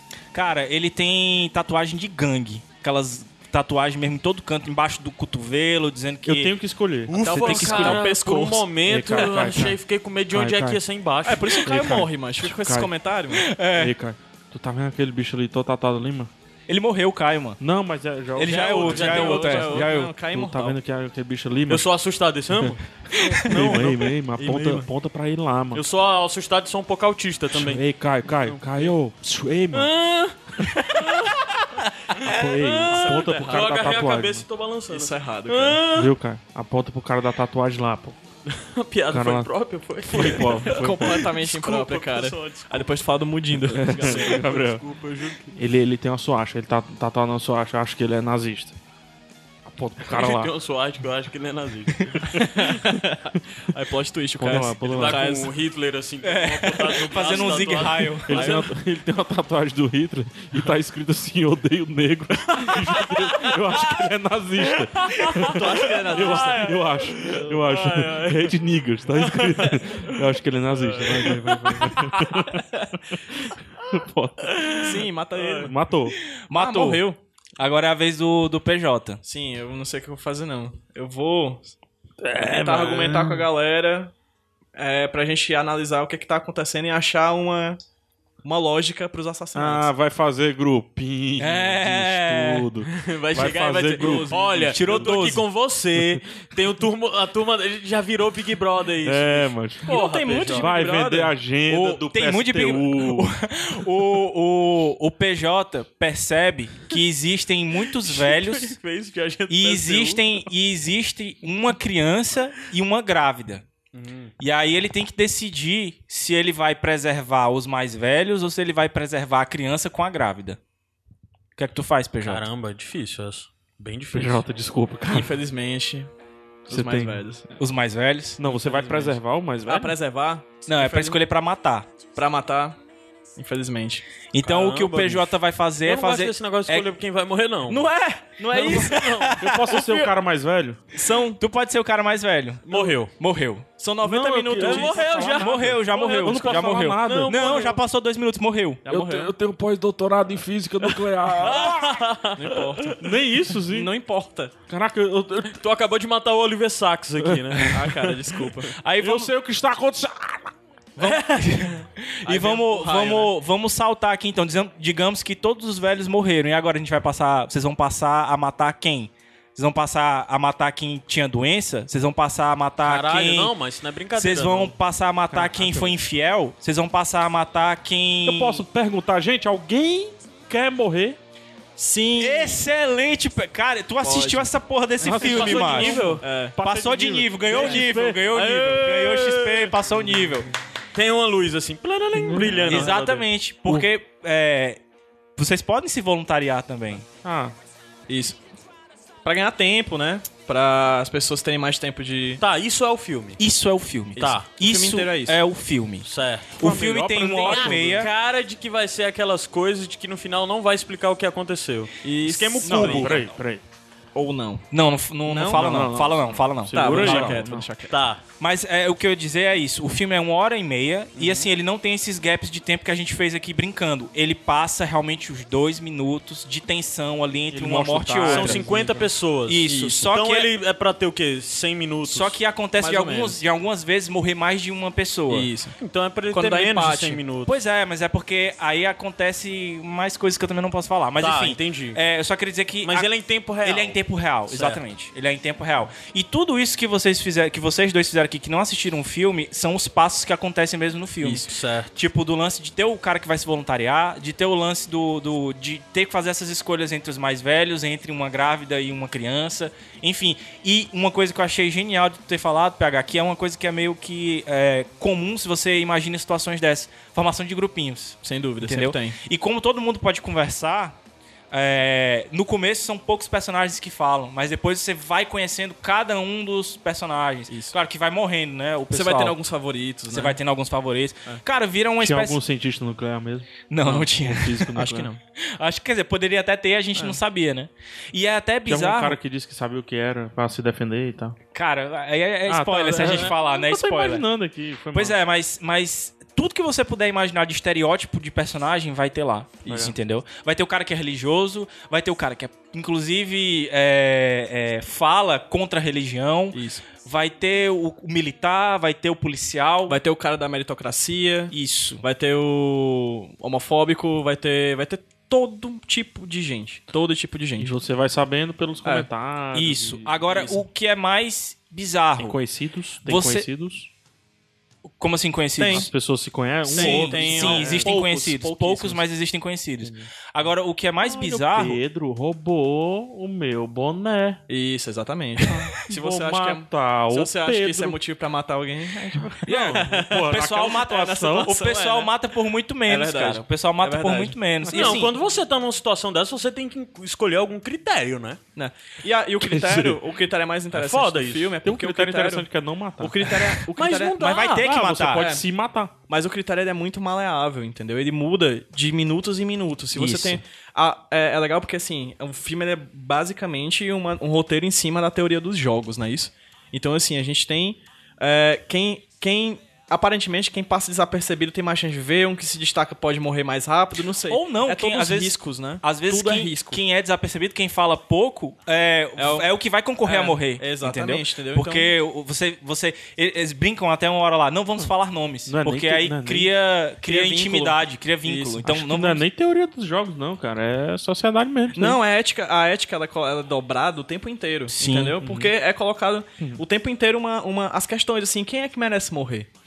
Cara, ele tem tatuagem de gangue, aquelas tatuagens mesmo em todo canto, embaixo do cotovelo, dizendo que Eu tenho que escolher. você tem que escolher o Cara, por um pescoço. momento, Ei, cara, eu cai, achei, cai. fiquei com medo de Cai, onde é cai. que ia ser embaixo. É por isso que o Caio cara. morre, mas fica com esses Cara. comentários. mano. É. Ei, cara, tu tá vendo aquele bicho ali todo tatuado ali, mano? Ele morreu, Caio, mano. Não, mas é, já, Ele já, é outro, já, já é tem outro, outro, é, já é já é Não, outro. Caio Tu tá imortal. vendo que é aquele bicho ali, mano? Eu sou assustado, esse amo? Ei, ei, ei, mas aponta, aponta pra ele lá, mano. Eu sou assustado e sou um pouco autista também. Ah. Ei, Caio, Caio, Caio. Psiu, Ei, mano. Pô, Ei, aponta pro eu cara da agarrei a tatuagem. cabeça e tô balançando. Isso é errado, Ah, cara. mano. Viu, cara? Aponta pro cara da tatuagem lá, pô. A piada Cara, lá. foi própria, foi? Foi, pô. Foi, pô. Completamente imprópria, cara. Aí depois tu fala do Mudindo. Gabriel. Ele, ele tem uma suacha, ele tá tatuado na suacha, eu acho que ele é nazista. Aponta pro cara lá. Tem um suave que eu acho que ele é nazista. Aí plot twist, o Pula cara. lá, pula Ele lá. tá com o Hitler assim, com uma pontada no braço, tá Fazendo um tatuado. zig raio. Ele tem, uma, ele tem uma tatuagem do Hitler e tá escrito assim: Eu odeio negro. e judeu. Eu acho que ele é nazista. Tu acha que ele é nazista? Eu, acho, eu acho, eu acho. Hate niggas, tá escrito. Eu acho que ele é nazista. Vai, vai, vai, vai, vai. Pô, Sim, Ah, mata ele. mano. Matou. Matou. morreu. Agora é a vez do, do PJ. Sim, eu não sei o que eu vou fazer, não. Eu vou tentar argumentar é, com a galera é, pra gente analisar o que, que tá acontecendo e achar uma, uma lógica pros assassinatos. Ah, vai fazer grupinho É. de estudo. Vai, Vai chegar e vai fazer dizer, grupo. olha, Tirou eu tô 12. aqui com você. Tem o turmo, a turma já virou Big Brother isso. É, mano. Porra, tem PJ. muito de Vai Brother. vender a agenda O- do tem PSTU. muito de Big- O, o, o PJ percebe que existem muitos velhos Fez de agenda e do existem e existe uma criança e uma grávida. E aí ele tem que decidir se ele vai preservar os mais velhos ou se ele vai preservar a criança com a grávida. O que é que tu faz, PSTU. PJ? Caramba, difícil essa. Bem difícil. PJ, desculpa, Ah. cara. Infelizmente, os Você mais tem- velhos. Os mais velhos? Não, você vai preservar o mais Pra velho? preservar, Não, é pra escolher pra matar. pra matar, infelizmente. Então o que o Caramba, PJ vai fazer eu é não fazer gosto desse negócio de é- escolher quem vai morrer, não. Não é! Não é isso! Ah, Eu posso ser o cara mais velho? São, Tu pode ser o cara mais velho. Morreu. Morreu. são Não, 90 eu minutos quero- de... Morreu já. Morreu, já morreu. eu não posso já falar morreu. nada. Não, Não, já passou dois minutos, morreu. Já morreu. tenho pós-doutorado em física nuclear. Nem isso, sim. Não importa. Caraca, eu, eu, Tu acabou de matar o Oliver Sacks aqui, né? Ah, cara, desculpa. Aí eu vamos, sei o que está acontecendo. Ah, e um né? vamos, raio, vamos, vamos saltar aqui então. Dizem- Digamos que todos os velhos morreram. E agora a gente vai passar. Vocês vão passar a matar quem? Vocês vão passar a matar quem tinha doença? Vocês vão passar a matar Caralho, quem. não, mas isso não é brincadeira. Vocês vão não. passar a matar quem foi infiel? Vocês vão passar a matar quem. Eu posso perguntar, gente, alguém quer morrer? Sim. Excelente. pe- Cara, tu assistiu essa porra desse filme, passou de macho. nível? É. Passou de nível, ganhou o nível, ganhou o nível, ganhou o XP, passou o nível. Tem uma luz assim, planalim, brilhando. Exatamente, porque é, vocês podem se voluntariar também. Ah, Isso. Pra ganhar tempo, né? Pra as pessoas terem mais tempo de... Tá, isso é o filme. Isso é o filme. Tá, o filme Isso, inteiro é isso. é o filme. Certo. O filme é tem uma hora e a meia. cara de que vai ser aquelas coisas de que no final não vai explicar o que aconteceu. E Esquema o não, cubo. peraí, peraí. Ou não. Não, não, não, não Não? fala Não, não, não, não. fala não, fala não. Tá, vou Segura aí. deixar Não, quieto, vou não. deixar quieto. Tá. Mas é, o que eu ia dizer é isso. O filme é uma hora e meia e assim, ele não tem esses gaps de tempo que a gente fez aqui brincando. Ele passa realmente os dois minutos de tensão ali entre Ele uma mostra o morte e time. outra. São 50 pessoas. Isso, só então que é- ele é pra ter o quê? 100 minutos. Só que acontece de, Mais ou alguns, menos. de algumas vezes morrer mais de uma pessoa. Isso. Então é pra ele Quando ter dá menos de empate. 100 minutos. Pois é, mas é porque aí acontece mais coisas que eu também não posso falar. Mas Tá, enfim. entendi. É, eu só queria dizer que. Mas a- ele é em tempo real. Ele é em tempo real, Certo. exatamente. Ele é em tempo real. E tudo isso que vocês fizeram, que vocês dois fizeram aqui, que não assistiram o filme, são os passos que acontecem mesmo no filme. Isso, certo. Tipo, do lance de ter o cara que vai se voluntariar, de ter o lance do, do- de ter que fazer essas escolhas entre os mais velhos, entre uma grávida e uma criança. Enfim, e uma coisa que eu achei genial de tu ter falado, PH, que é uma coisa que é meio que é, comum se você imagina situações dessas. Formação de grupinhos. Sem dúvida, Entendeu? sempre tem. E como todo mundo pode conversar, é, no começo são poucos personagens que falam, mas depois você vai conhecendo cada um dos personagens. Isso. Claro que vai morrendo, né? O Você pessoal. vai tendo alguns favoritos, Você né? vai tendo alguns favoritos. Cara, vira uma Tinha espécie. algum cientista nuclear mesmo? Não, não, tinha. Físico nuclear? Acho que não. Acho que, quer dizer, poderia até ter, a gente não sabia, né? E é até Tinha bizarro. algum cara que disse que sabia o que era pra se defender e tal. Cara, é, é- é Ah, spoiler tá, se a é, gente é. falar, né? Eu tô Spoiler. imaginando aqui. Foi Pois é, mas, mas tudo que você puder imaginar de estereótipo de personagem vai ter lá. Isso, entendeu? Vai ter o cara que é religioso, vai ter o cara que é, inclusive, é, é, fala contra a religião, Isso. vai ter o, o militar, vai ter o policial. Vai ter o cara da meritocracia, Isso. vai ter o homofóbico, vai ter, vai ter todo tipo de gente, todo tipo de E gente. você vai sabendo pelos comentários. É. Isso. e- Agora, o que é mais bizarro. Tem conhecidos? Tem Hum. Você- conhecidos? Como assim conhecidos? As pessoas se conhecem? Um Sim, outro. tem sim, um- existem poucos, conhecidos. Poucos, pouquíssimos. mas existem conhecidos. Agora, o que é mais Olha, o bizarro. Um Pedro roubou o meu boné. Isso, exatamente. se você Ah, Vou acha que é, matar se o você acha que isso é Pedro. motivo pra matar alguém, é, tipo, Não, Porra, o naquela pessoal mata. situação- o pessoal é, né? mata por muito menos, É verdade. cara. O pessoal mata É por verdade. muito menos. E, Não, assim, quando você tá numa situação dessa, você tem que escolher algum critério, né? né? E, a- e o critério, o critério é mais interessante foda do isso. filme é Tem um porque critério o critério, interessante que é não matar. o critério, é- o Mas critério é- não dá. Mas vai ter Ah, que matar. Você pode É. se matar. Mas o critério ele é muito maleável, entendeu? Ele muda de minutos em minutos. Se você Isso. tem. Ah, é, é legal porque, assim, o filme ele é basicamente uma- um roteiro em cima da teoria dos jogos, não é isso? Então, assim, a gente tem. é, quem, quem aparentemente, quem passa desapercebido tem mais chance de ver, um que se destaca pode morrer mais rápido, não sei. Ou não, é quem- todos às vezes- riscos, né? Às vezes, Tudo quem é risco. quem é desapercebido, quem fala pouco, é, é, o, que vai concorrer é, a morrer. exatamente, entendeu? entendeu? Porque o- você, você. Eles brincam até uma hora lá, não vamos falar nomes. Não é nem porque que- aí não é nem- cria, cria, Cria vínculo. intimidade, cria vínculo. Isso. Então, Acho que não, não é vamos- nem teoria dos jogos, não, cara. É sociedade mesmo. Não, é ética, a ética ela, é co- ela é dobrada o tempo inteiro, Sim. Uhum. entendeu? Porque é colocado o tempo inteiro uma, uma, as questões assim, quem é que merece morrer?